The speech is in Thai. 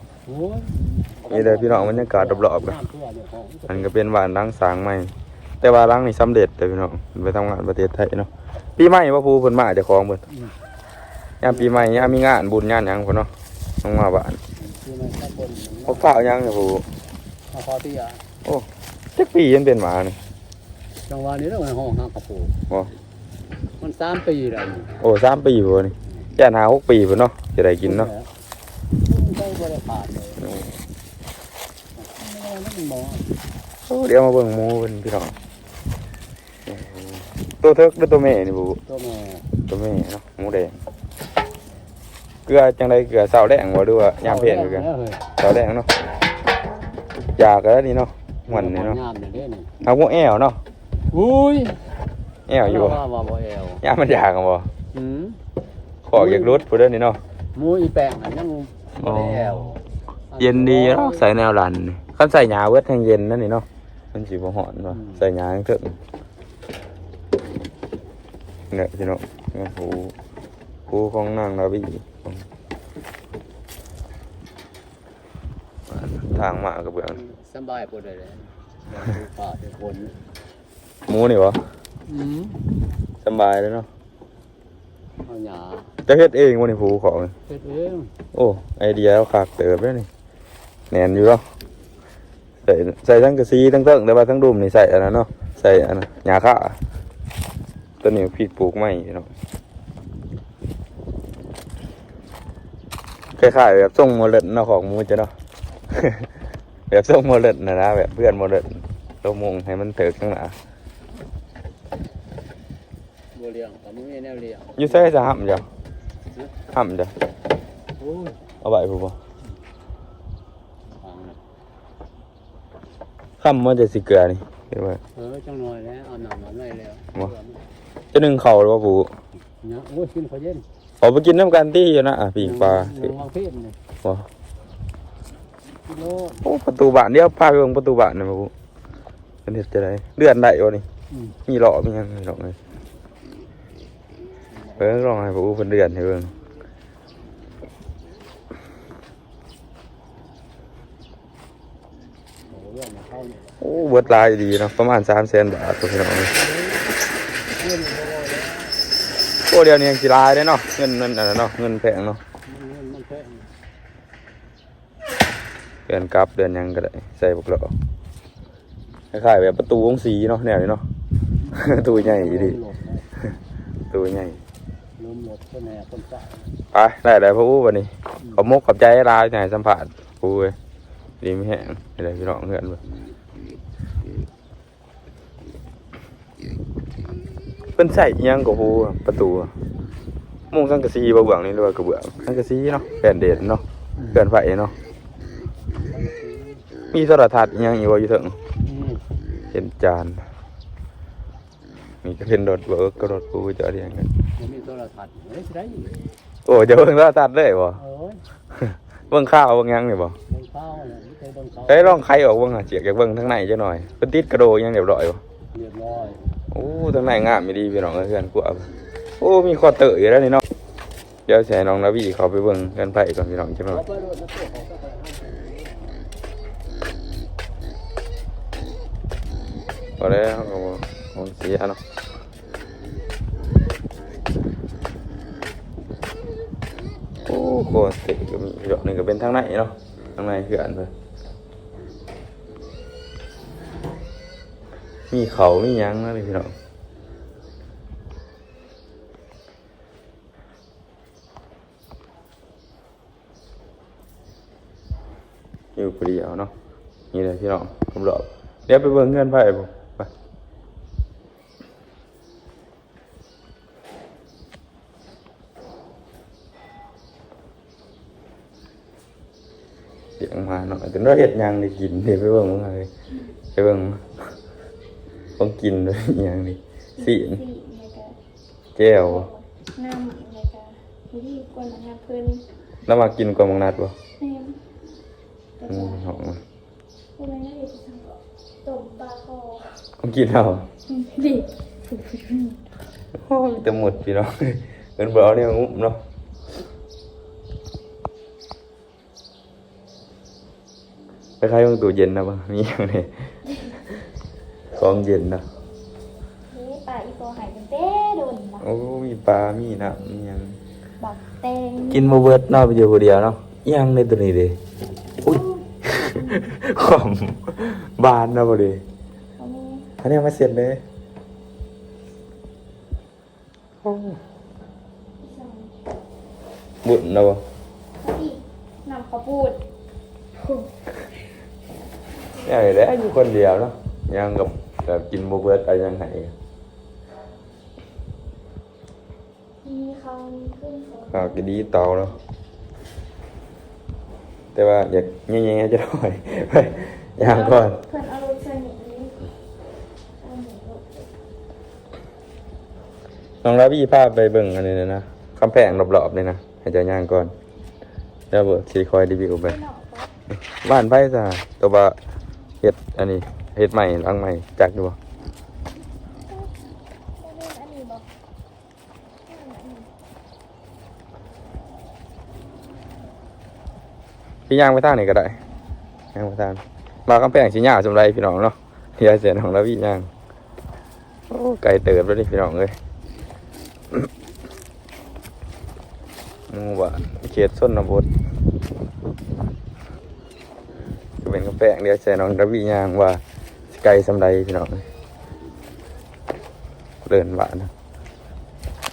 โอ้ยนี่เลยพี่น้องบรรยากาศรอบๆกันน้ำท่วมเนี่ยของอันก็เป็นบ้านล้างสางใหม่แต่ว่าล้างนี่สำเร็จแต่พี่น้องไปทำงานประเทศไทยเนาะ ปีใหม่ว่าผู้เพิ่นมาเจะคลองเพิ่นยามปีใหม่ยามมีงานบุญงานหยังเพิ่นเนาะต้องมาบ้านที่มันตะบนพกข้าวหยังเนี่ยผู้มาพอที่อะจักปียันเป็นหมานี่จังหวะนี้เราในห้องห้างกระปูบ่มันสามปีแล้วโอ้สามปีพุ่นนี่ย่านหาหกปีพุ่นเนาะจะได้กินเนาะได้บริขาดเลยไม่ได้มองโอ้เดี๋ยวมาเบิ่งหมูเพิ่นพี่น้องโอ้โห ตัวเทิกหรือตัวแม่นี่ผู้ตัวแม่ตัวแม่เนาะหมูแดงเกลือจังไดเกลือเสาแดงบ่หรือว่ายามเพ็ญคือกันเสาแดงเนาะยากแล้วนี่เนาะมันนี่เนาะงามอย่างนี้นี่เอาพวกแอวเนาะอุ้ยแอวอยู่บ่ว่าว่าบ่แอวยามมันยากกันบ่อืมขอกอยากรุดผู้เด้อนี่เนาะมูอีแปงอันยังบ่ได้แอวเย็นดีเนาะใส่แนวรันนี่คันใส่หยาเวิดแห่งเย็นนั่นนี่เนาะมันสิบ่ฮ้อนบ่ใส่หยาจังเถิง เนี่ยพี่น้องเนี่ยหูหูของนางนาวีทางมากับเบื้องสบายปวดเลยเลยป่าเป็นคนหมูนี่บ่อืมสำบายเลยเนาะเอาหยาจะเฮ็ดเองบ่นี่ผูของเฮ็ดเองโอ้ไอเดียเราขากเติบเลยนี่แหนนอยู่เนาะใส่ใส่ทั้งกระซีทั้งเติ้งแต่ว่าทั้งดุมนี่ใส่อันนั้นเนาะใส่อันนั้นหญ้าค่า ตัวนี้ผิดปลูกไม่เนาะคล้ายๆแบบส่งโมเลนเนาะของหมูจะเนาะแบบส่งโมเลนนะนะแบบเพื่อนโมเลนตัวมงให้มันเถิกข้างหน้าบ่เลี้ยงก็บ่มีแนวเลี้ยงอยู่ใส่จะห้ำจ้ะห้ำจ้ะโอ้ยเอาไว้พูบ่ฟังนะห้ำมันจะสิเกลือนี่เดี๋ยวว่าเออจังหน่อยแล้วเอาหนังมาไว้แล้ว จะนึ่งเข่าหรือว่าปูเนี่ยโอ้ยกินข้าวเย็นออกไปกินน้ำกันที่อยู่นะอะปีกปลาหนึ่งวางเพศนี่บ่กิโลโอ้ประตูบ้านเดียวพาไปเบิ่งประตูบ้านนะปูเป็นเฮ็ดจะได้เลื่อนได้บ่นี่อืมมีหล่อมีหยังมีหล่อเลยเบิ่งลองให้ปูเพิ่นเลื่อนให้เบิ่งโอ้เรื่องมาเข้าเนี่ยโอ้เบิดหลายดีเนาะประมาณ300,000บาทตัวพี่น้องเอ้ย เรื่องมันบ่ได้แล้ว โอ้เดี๋ยวนี้ยังสิหลายเด้เนาะเงินนั่นน่ะเนาะเงินแพงเนาะมันแพงเดือนกลับเดือนยังก็ได้ใส่พวกเราคล้ายๆแบบประตูวงสีเนาะแนวนี้เนาะประตูใหญ่ดีประตูใหญ่ลมหลดแน่คนจ่ายไปได้ได้พระอู้วันนี้ขอบมกขอบใจร้ายใหญ่สัมผัสปูเว้ยดีไม่แห้งอะไรพี่น้องเพื่อนเว้ย เพิ่นใส่อิหยังกับปูอะประตูอะมุงสังกะสีบ่เบื้องนี่หรือว่ากระเบื้องสังกะสีเนาะแผ่นเด่นเนาะเกินไฟเนาะมีโทรทัศน์อิหยังอีกบ่อยู่เถิงอืมเห็นจานมีก็เป็นรถเบิร์กก็รถปูจะเรียงกันมันมีโทรทัศน์เฮ้ยสิได้อยู่โอ้จะเบิ่งโทรทัศน์เลยบ่โอ้ยเบิ่งข้าวเบิ่งหยังนี่บ่เบิ่งข้าวเนี่ยไม่เคยเบิ่งข้าวเอ้ยลองไขออกเบิ่งหาเจียกอยากเบิ่งทางในจักหน่อยเพิ่นติดกระโดดยังเรียบร้อยบ่เรียบร้อย โอ้ทางในงามไมีดีพี่น้องเพื่อนกูเอาโอ้มีคอเตอร์อยู่แล้วนี่เนาะเดี๋ยวสิให้น้องนาวีเขาไปเบิ่งกันไผก่อนพี่น้องจักหน่ไปโดดนะตัวของก็ไปเอาพอแล้วก็บ่บ่เสียเนาะโอ้โคตรเตะก็มีพี่น้องหนี่งก็เป็นทางในเนาะทางในคืออันเพิ่น มีเขามียังนะพี่น้องอยู่คนเดียวเนาะนี่เลยพี่น้องผมรอบเดี๋ยวไปเบิ่งเงินไพ่ผมไปเสียงมาหน่อยแต่เราเห็ดยังได้กินเดี๋ยวไปเบิ่งมั้งเลยไปเบิ่งต้อง กินด้วยอหย่างนี้สีนสีเนี่ยก็แก้วน้ำเนี่ยก็วิธีกวนงานเพิ่นแล้วมากินกว่ามังนัดบ่แม่นก็อืจะมหอมพวกนั้นน่าจะทำกับต้มปลาคอต้องกินเอาดิโอ้ยแต่หมดพี่น้องเงินบ่เอาเนี่ยงุ้มเนาะไปใครต้องตู้เย็นนะบ่มีอย่างนี้ข องเย็นนะนี่ปลาอีโฟหายเป็นเต้โดนบักโอ้มีปลา มีน้ำมีหยัง บักแตงกินบ่เบิดเนาะไปอยู่คนเดียวเนาะอิหยังในตัวนี้เด้อุ้ย ขอมบานนะบ่เด้เขามีอันนี้มาเสร็จเลยโอ้ที่สองบุญนะบ่เขาอีกนำข้าวปูดยังไงแล้วอยู่คนเดียวเนาะยังกับ แบบกินบ่เบิดอะไรยังไงมีเขามีขึ้นเขาข้าวก็ดีเตาเนาะแต่ว่าอยากแง่ๆจะหน่อยไปย่างก่อน เพิ่นเอารถใส่หนีเอาหนีรถน้องลาบี้พาไปเบิ่งอันนี้เลยนะคำแพงรอบๆเลยนะให้เจ้าย่างก่อน แล้วเบิกสิคอยรีวิวไปไม่หนอกก็บ้านไผซะตัวว่าเฮ็ดอันนี้ เฮ็ดใหม่หลังใหม่จักอยู่บ่ไม่เล่นอันนี้บอกไม่เล่นอันนี้พี่ย่างไปทางนี้ก็ได้ย่างไปทางมาคำแพงสิยาวสำไรพี่น้องเนาะเฮียเสียนของลาบี้ย่างโอ้ไกลเติบแล้วนี่พี่น้องเอ้ยมู่บ้านเขตชนนบทก็เป็นกาแฟเดียวใส่น้องระวีย่างว่า ไกลสำไรพี่น้องเดินบ้านนะ